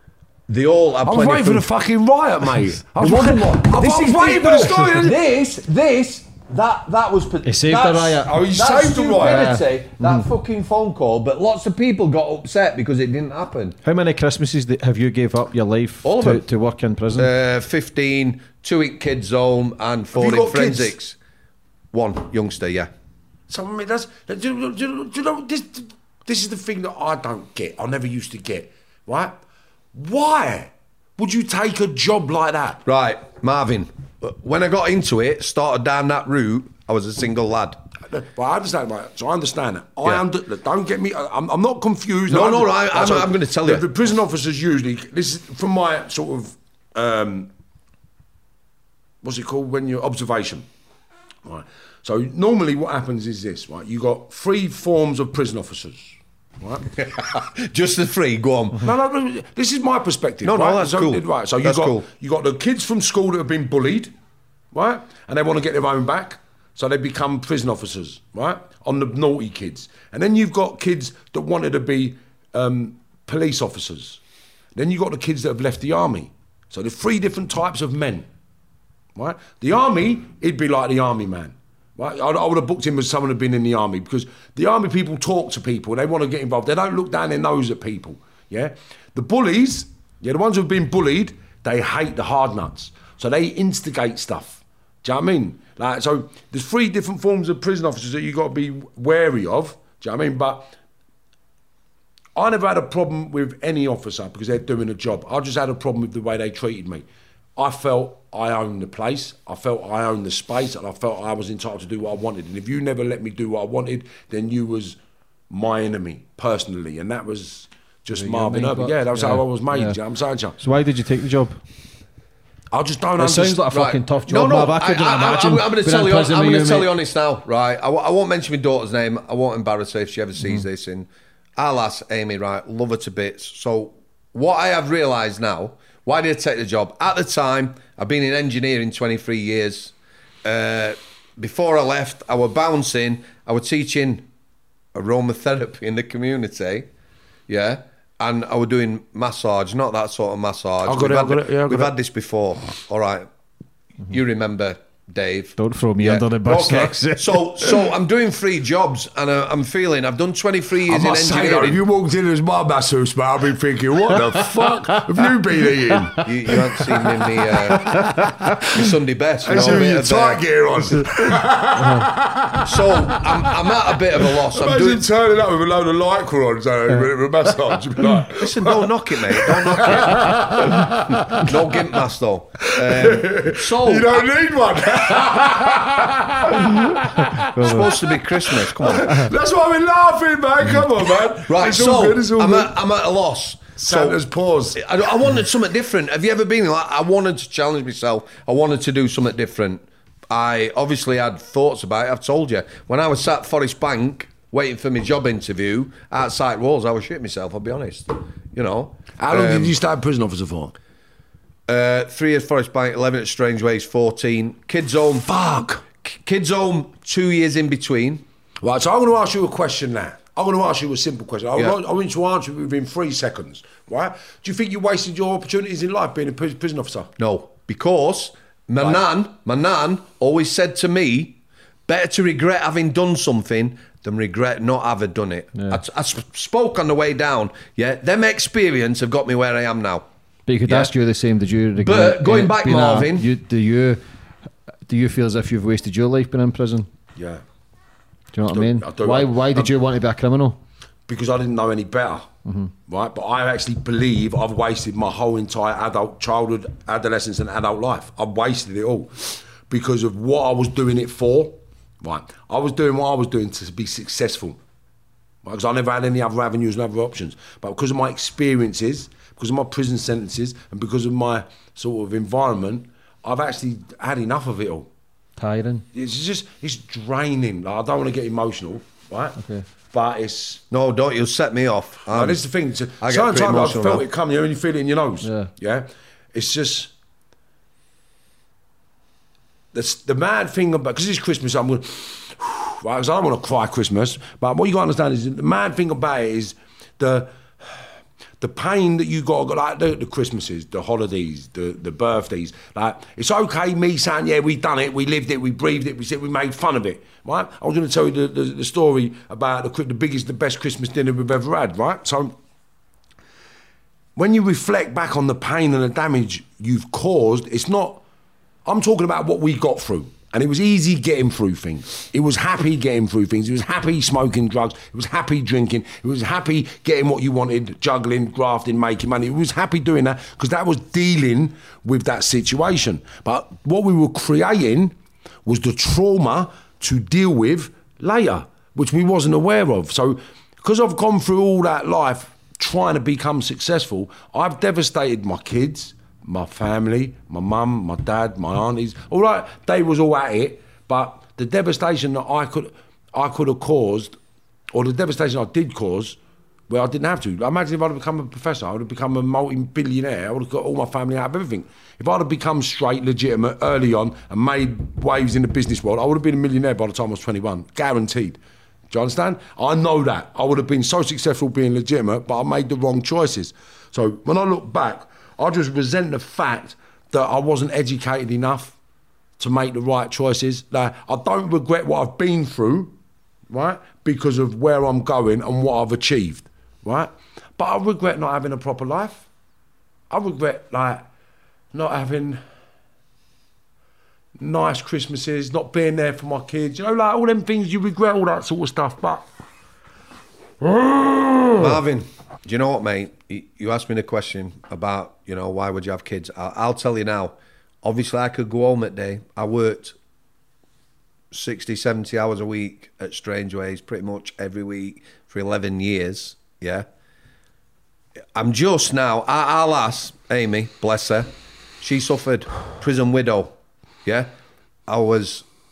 They all I was waiting for the fucking riot, mate. I was waiting-. I This was is waiting for the story. This, this, that, that was. He saved the that's- riot. Oh, he that's saved the riot. stupidity, That fucking phone call, but lots of people got upset because it didn't happen. How many Christmases th- have you gave up your life All of to, to work in prison? Uh, 15, two in kids' home, and four you in got kids? forensics. One youngster, yeah. So I mean, that's do, you- do, do you know this? This is the thing that I don't get. I never used to get. Right? Why would you take a job like that? Right, Marvin. When I got into it, started down that route, I was a single lad. But I understand, right? So I understand that. I Yeah. under, don't get me. I'm, I'm not confused. No, no, I- I'm- so I'm gonna tell you. The prison officers usually this is from my sort of um, what's it called when you're observation, right? So normally what happens is this, right? You got three forms of prison officers, right? Just the three, go on. No, no, no. This is my perspective. No, no, right? that's so, cool. Right. So you That's got cool. you got the kids from school that have been bullied, right? And they want to get their own back, so they become prison officers, right? On the naughty kids, and then you've got kids that wanted to be um, police officers. Then you have got the kids that have left the army. So there's three different types of men, right? The army, he'd be like the army man. Right? I, I would have booked him as someone who'd been in the army because the army people talk to people, they want to get involved. They don't look down their nose at people. Yeah, the bullies, yeah, the ones who've been bullied, they hate the hard nuts, so they instigate stuff. Do you know what I mean? Like, so there's three different forms of prison officers that you've got to be wary of. Do you know what I mean? But I never had a problem with any officer because they're doing a job. I just had a problem with the way they treated me. I felt I owned the place, I felt I owned the space, and I felt I was entitled to do what I wanted. And if you never let me do what I wanted, then you was my enemy personally, and that was just Marvin made, Irving. Yeah, that was yeah, how I was made. yeah. you know I'm saying, to you? so why did you take the job? I just don't It understand. sounds like a fucking tough No, job, no, Marv. I couldn't imagine. am going to tell you. I'm going to tell you honest now, right? I won't mention my daughter's name. I won't embarrass her if she ever sees Mm-hmm. this. And I'll ask Amy, right? Love her to bits. So, what I have realised now, why did I take the job? At the time, I've been an engineer in engineering 23 years. Uh, before I left, I was bouncing. I was teaching aromatherapy in the community. Yeah. And I was doing massage, not that sort of massage. I've got We've it, had I've got it, yeah, I've We've got had it. this before. All right. You remember Dave? Don't throw me under the bus, Okay. So, so I'm doing three jobs, and uh, I'm feeling I've done 23 I years in must say, though, engineering. if you walked in as my masseuse, mate, I've been thinking, what the fuck have you been eating? you, you haven't seen me in me, uh, me Sunday best. You It's know, a your of, tight uh, gear on. so I'm, I'm at a bit of a loss. I'm Imagine doing. turning up with a load of lycra on, so a bit a massage. You'd be like, Listen, don't knock it, mate. Don't knock it. no gimp mask though. Um, so you don't need one. It's supposed to be Christmas. Come on. That's why we're laughing, man. Come on, man. Right, it's so all good. It's all I'm, good. at, I'm at a loss. Santa's so, paws. I, I wanted something different. Have you ever been like? I wanted to challenge myself. I wanted to do something different. I obviously had thoughts about it. I've told you when I was sat at Forest Bank waiting for my job interview outside walls, I was shit myself. I'll be honest. You know. How long Um, did you stay prison officer for? Uh, three years Forest Bank, eleven at Strangeways, fourteen. Kids home. Fuck. Kids home. Two years in between. Right, so I'm going to ask you a question now. I'm going to ask you a simple question. I, Yeah. want, I want you to answer it within three seconds, right? Do you think you wasted your opportunities in life being a prison officer? No, because my Right. nan, my nan always said to me, better to regret having done something than regret not having done it. I, I sp- spoke on the way down. Yeah, them experience have got me where I am now. But you could Yeah. ask you the same. Did you regret? But going back, being a- Marvin- you, do you do you feel as if you've wasted your life being in prison? Yeah. Do you know what I mean? I why why did Um, you want to be a criminal? because I didn't know any better, right? But I actually believe I've wasted my whole entire adult childhood, adolescence, and adult life. I've wasted it all because of what I was doing it for. Right, I was doing what I was doing to be successful. Because I never had any other avenues and other options. But because of my experiences, because of my prison sentences, and because of my sort of environment, I've actually had enough of it all. Tiring. It's just it's draining. Like, I don't want to get emotional, right? Okay. But it's No, don't You'll set me off. like, Um, this is the thing. It's- I get Certain pretty times I've felt now. it come, you know, and you feel it in your nose. Yeah. Yeah. It's just the the mad thing about because it's Christmas. I'm going. Right, 'cause I don't want to cry Christmas, but what you got to understand is the mad thing about it is the the pain that you got, like the, the Christmases, the holidays, the, the birthdays. Like it's okay, me saying, yeah, we done it, we lived it, we breathed it, we said we made fun of it. Right? I was going to tell you the, the, the story about the, the biggest, the best Christmas dinner we've ever had. Right? So when you reflect back on the pain and the damage you've caused, it's not. I'm talking about what we got through. And it was easy getting through things. It was happy getting through things. It was happy smoking drugs. It was happy drinking. It was happy getting what you wanted, juggling, grafting, making money. It was happy doing that because that was dealing with that situation. But what we were creating was the trauma to deal with later, which we wasn't aware of. So because I've gone through all that life trying to become successful, I've devastated my kids, my family, my mum, my dad, my aunties. All right, they was all at it, but the devastation that I could, I could have caused, or the devastation I did cause, well, I didn't have to. Imagine if I'd have become a professor, I would have become a multi-billionaire. I would have got all my family out of everything. If I'd have become straight, legitimate early on and made waves in the business world, I would have been a millionaire by the time I was 21, guaranteed. Do you understand? I know that. I would have been so successful being legitimate, but I made the wrong choices. So when I look back, I just resent the fact that I wasn't educated enough to make the right choices. Like, I don't regret what I've been through, right? Because of where I'm going and what I've achieved, right? But I regret not having a proper life. I regret like not having nice Christmases, not being there for my kids. You know, like all them things you regret, all that sort of stuff. But Marvin, do you know what, mate? You asked me the question about, you know, why would you have kids? I'll, tell you now. Obviously, I could go home at day. I worked 60, 70 hours a week at Strangeways pretty much every week for 11 years. Yeah. I'm just now, I, I'll Amy, bless her, she suffered prison widow. Yeah. I was